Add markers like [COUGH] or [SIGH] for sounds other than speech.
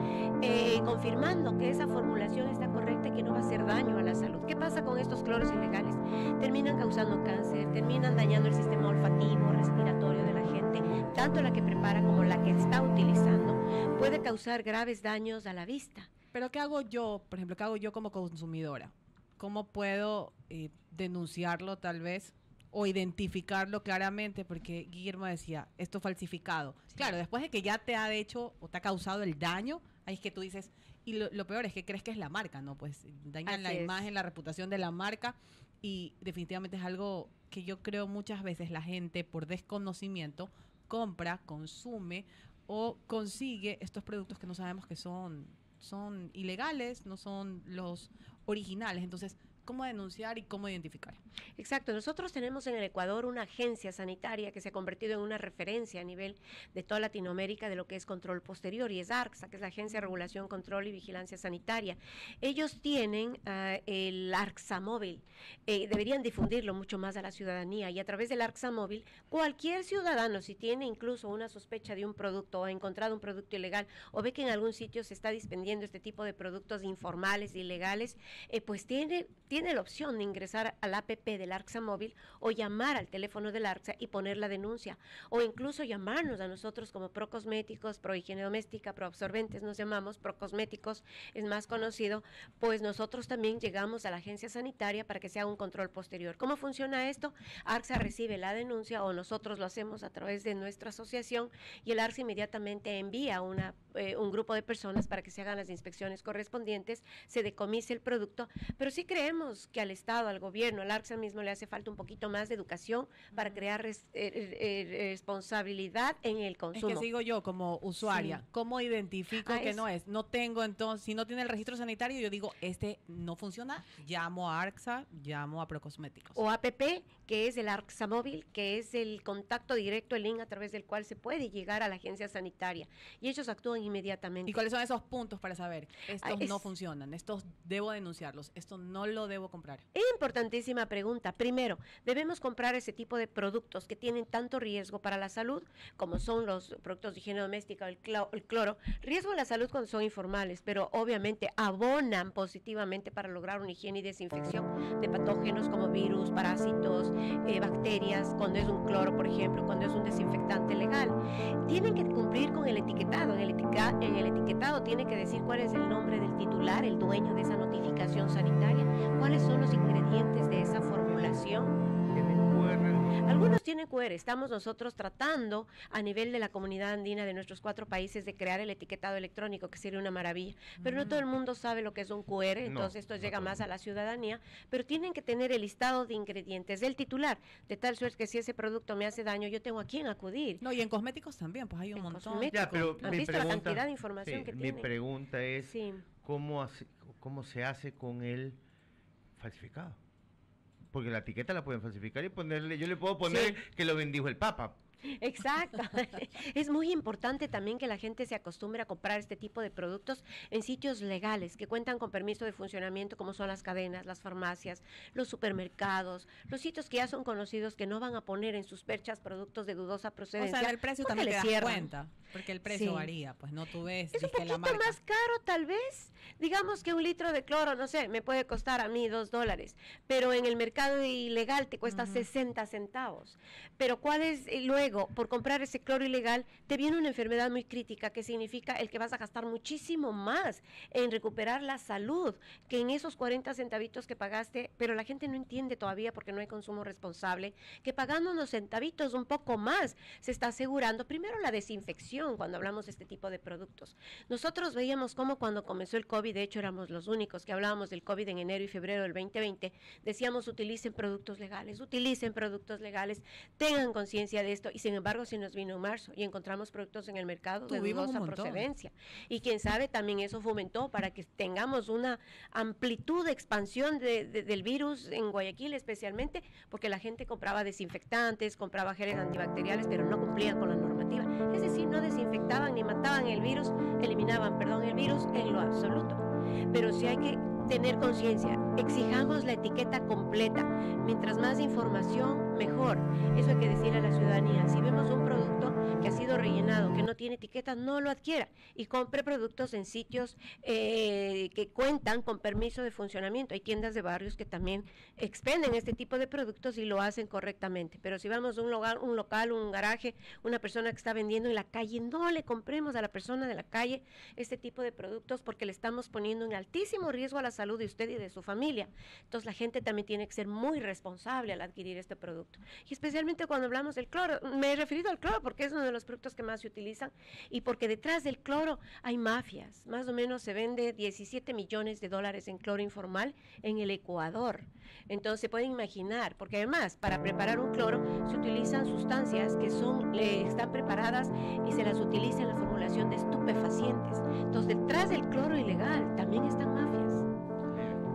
eh, confirmando que esa formulación está correcta y que no va a hacer daño a la salud. ¿Qué pasa con estos cloros ilegales? Terminan causando cáncer, terminan dañando el sistema olfativo, respiratorio de la gente, tanto la que prepara como la que está utilizando. Puede causar graves daños a la vista. Pero ¿qué hago yo, por ejemplo, qué hago yo como consumidora? ¿Cómo puedo eh, denunciarlo tal vez o identificarlo claramente, porque Guillermo decía, esto falsificado. Claro, después de que ya te ha hecho o te ha causado el daño, ahí es que tú dices, y lo, peor es que crees que es la marca, ¿no? Pues dañan la imagen, la reputación de la marca y definitivamente es algo que yo creo muchas veces la gente por desconocimiento compra, consume o consigue estos productos que no sabemos que son, son ilegales, no son los originales. Entonces, cómo denunciar y cómo identificar. Exacto, nosotros tenemos en el Ecuador una agencia sanitaria que se ha convertido en una referencia a nivel de toda Latinoamérica de lo que es control posterior y es ARCSA, que es la Agencia de Regulación, Control y Vigilancia Sanitaria. Ellos tienen ah, el ARCSA móvil, eh, deberían difundirlo mucho más a la ciudadanía y a través del ARCSA móvil, cualquier ciudadano, si tiene incluso una sospecha de un producto o ha encontrado un producto ilegal o ve que en algún sitio se está dispendiendo este tipo de productos informales, ilegales, eh, pues tiene tiene la opción de ingresar al APP del ARCSA móvil o llamar al teléfono del ARCSA y poner la denuncia. O incluso llamarnos a nosotros como Procosméticos, Pro Higiene Doméstica, Pro Absorbentes, nos llamamos Procosméticos, es más conocido, pues nosotros también llegamos a la agencia sanitaria para que se haga un control posterior. ¿Cómo funciona esto? ARCSA recibe la denuncia o nosotros lo hacemos a través de nuestra asociación y el ARCSA inmediatamente envía una, eh, un grupo de personas para que se hagan las inspecciones correspondientes, se decomise el producto, pero sí creemos que al Estado, al gobierno, al ARCSA mismo le hace falta un poquito más de educación para crear eh, eh, eh, responsabilidad en el consumo. Es que sigo yo como usuaria, ¿cómo identifico ah, que no es? No tengo entonces, si no tiene el registro sanitario, yo digo, este no funciona, llamo a ARCSA, llamo a Procosméticos. O APP, que es el ARCSA móvil, que es el contacto directo, el link a través del cual se puede llegar a la agencia sanitaria. Y ellos actúan inmediatamente. ¿Y cuáles son esos puntos para saber? Estos ah, no funcionan, estos debo denunciarlos, esto no lo debo comprar? Importantísima pregunta. Primero, debemos comprar ese tipo de productos que tienen tanto riesgo para la salud, como son los productos de higiene doméstica, el, el cloro. Riesgo a la salud cuando son informales, pero obviamente abonan positivamente para lograr una higiene y desinfección de patógenos como virus, parásitos, eh, bacterias, cuando es un cloro, por ejemplo, cuando es un desinfectante legal. Tienen que cumplir con el etiquetado. En el, en etiquetado tiene que decir cuál es el nombre del titular, el dueño de esa notificación sanitaria cuáles son los ingredientes de esa formulación algunos tienen QR. Estamos nosotros tratando a nivel de la comunidad andina de nuestros cuatro países de crear el etiquetado electrónico, que sería una maravilla. Pero no todo el mundo sabe lo que es un QR, entonces esto llega más a la ciudadanía. Pero tienen que tener el listado de ingredientes del titular, de tal suerte que si ese producto me hace daño, yo tengo a quién acudir. No, y en cosméticos también, pues hay un montón. Ya, pero ¿Han visto la cantidad de información que tiene? Mi pregunta es, ¿cómo, ¿cómo se hace con el falsificado? Porque la etiqueta la pueden falsificar y ponerle, yo le puedo poner que lo bendijo el Papa. Exacto. [LAUGHS] es muy importante también que la gente se acostumbre a comprar este tipo de productos en sitios legales que cuentan con permiso de funcionamiento como son las cadenas, las farmacias, los supermercados, los sitios que ya son conocidos que no van a poner en sus perchas productos de dudosa procedencia. O sea, el precio también te das cuenta, porque el precio varía, pues no tú ves. Es un poquito más caro tal vez. Digamos que un litro de cloro, no sé, me puede costar a mí dos dólares, pero en el mercado ilegal te cuesta 60 centavos. Pero ¿cuál es luego por comprar ese cloro ilegal, te viene una enfermedad muy crítica, que significa el que vas a gastar muchísimo más en recuperar la salud que en esos 40 centavitos que pagaste, pero la gente no entiende todavía porque no hay consumo responsable, que pagando unos centavitos un poco más se está asegurando primero la desinfección cuando hablamos de este tipo de productos. Nosotros veíamos cómo cuando comenzó el COVID de hecho éramos los únicos que hablábamos del COVID en enero y febrero del 2020, decíamos utilicen productos legales, utilicen productos legales, tengan conciencia de esto sin embargo si nos vino en marzo y encontramos productos en el mercado de Tuvimos dudosa procedencia. Y quién sabe, también eso fomentó para que tengamos una amplitud de expansión de- de- del virus en Guayaquil especialmente, porque la gente compraba desinfectantes, compraba geles antibacteriales, pero no cumplían con la normativa. Es decir, no desinfectaban ni mataban el virus, eliminaban, perdón, el virus en lo absoluto. Pero sí hay que tener conciencia, exijamos la etiqueta completa. Mientras más información, mejor. Eso hay que decirle a la ciudadanía. Si vemos un producto que ha sido rellenado, que no tiene etiqueta, no lo adquiera y compre productos en sitios eh, que cuentan con permiso de funcionamiento. Hay tiendas de barrios que también expenden este tipo de productos y lo hacen correctamente. Pero si vamos a un local, un local, un garaje, una persona que está vendiendo en la calle, no le compremos a la persona de la calle este tipo de productos porque le estamos poniendo en altísimo riesgo a la salud de usted y de su familia. Entonces la gente también tiene que ser muy responsable al adquirir este producto. Y especialmente cuando hablamos del cloro, me he referido al cloro porque es uno de los productos que más se utilizan y porque detrás del cloro hay mafias. Más o menos se vende 17 millones de dólares en cloro informal en el Ecuador. Entonces se pueden imaginar, porque además para preparar un cloro se utilizan sustancias que son, eh, están preparadas y se las utiliza en la formulación de estupefacientes. Entonces detrás del cloro ilegal también están mafias.